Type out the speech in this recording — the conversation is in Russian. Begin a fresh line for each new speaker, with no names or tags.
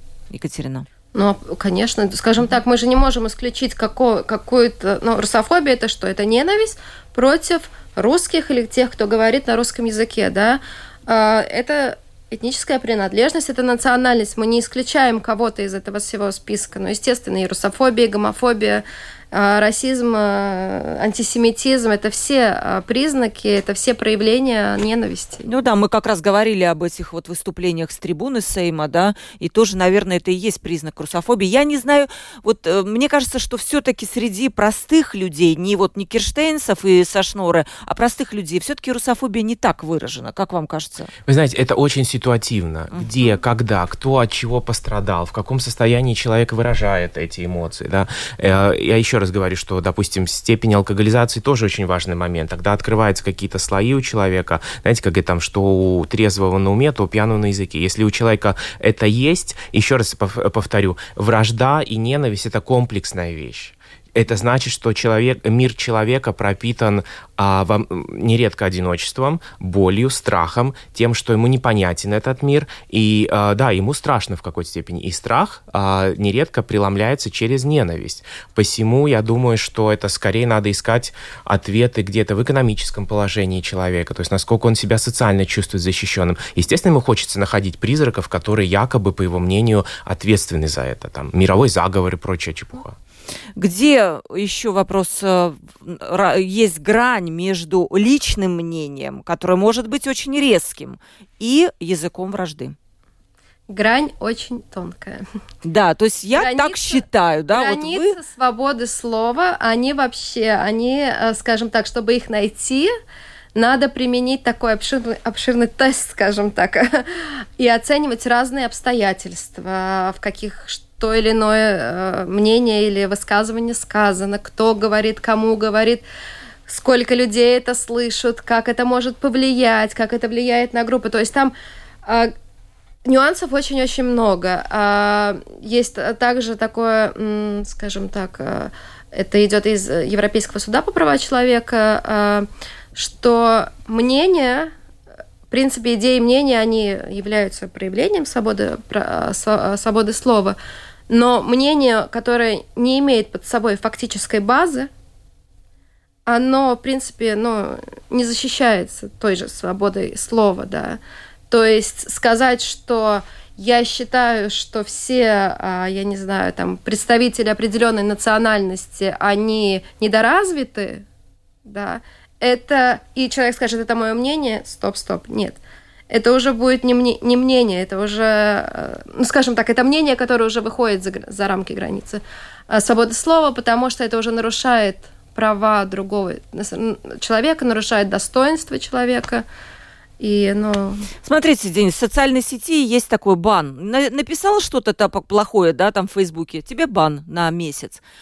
Екатерина?
Ну, конечно, скажем так, мы же не можем исключить какую-то... Ну, русофобия – это что? Это ненависть против русских или тех, кто говорит на русском языке, да? А, это этническая принадлежность, это национальность. Мы не исключаем кого-то из этого всего списка. Но, естественно, и русофобия, и гомофобия, расизм, а, антисемитизм – это все а, признаки, это все проявления ненависти.
Ну да, мы как раз говорили об этих вот выступлениях с трибуны Сейма, да, и тоже, наверное, это и есть признак русофобии. Я не знаю, вот э, мне кажется, что все-таки среди простых людей, не вот не Кирштейнсов и Сашноры, а простых людей, все-таки русофобия не так выражена, как вам кажется?
Вы знаете, это очень ситуативно. Uh-huh. Где, когда, кто от чего пострадал, в каком состоянии человек выражает эти эмоции, да. Э, я еще раз раз говорю, что, допустим, степень алкоголизации тоже очень важный момент. Тогда открываются какие-то слои у человека. Знаете, как это там, что у трезвого на уме, то у пьяного на языке. Если у человека это есть, еще раз повторю, вражда и ненависть – это комплексная вещь это значит, что человек, мир человека пропитан а, вам, нередко одиночеством, болью, страхом, тем, что ему непонятен этот мир. И а, да, ему страшно в какой-то степени. И страх а, нередко преломляется через ненависть. Посему я думаю, что это скорее надо искать ответы где-то в экономическом положении человека, то есть насколько он себя социально чувствует защищенным. Естественно, ему хочется находить призраков, которые якобы, по его мнению, ответственны за это. Там мировой заговор и прочая чепуха.
Где еще вопрос, э, есть грань между личным мнением, которое может быть очень резким, и языком вражды?
Грань очень тонкая.
Да, то есть я граница, так считаю, да,
границы вот вы... свободы слова, они вообще, они, э, скажем так, чтобы их найти, надо применить такой обширный, обширный тест, скажем так, и оценивать разные обстоятельства, в каких то или иное э, мнение или высказывание сказано, кто говорит, кому говорит, сколько людей это слышат, как это может повлиять, как это влияет на группы. То есть там э, нюансов очень-очень много. Э, есть также такое, скажем так, э, это идет из Европейского суда по правам человека, что мнение в принципе, идеи и мнения, они являются проявлением свободы, свободы слова, но мнение, которое не имеет под собой фактической базы, оно, в принципе, ну, не защищается той же свободой слова, да. То есть сказать, что я считаю, что все, а, я не знаю, там, представители определенной национальности, они недоразвиты, да, это, и человек скажет, это мое мнение, стоп, стоп, нет. Это уже будет не, мне, не мнение, это уже, э, ну, скажем так, это мнение, которое уже выходит за, за рамки границы э, свободы слова, потому что это уже нарушает права другого человека, нарушает достоинство человека. И, ну...
Смотрите, Денис, в социальной сети есть такой бан. Написал что-то плохое, да, там в Фейсбуке, тебе бан на месяц.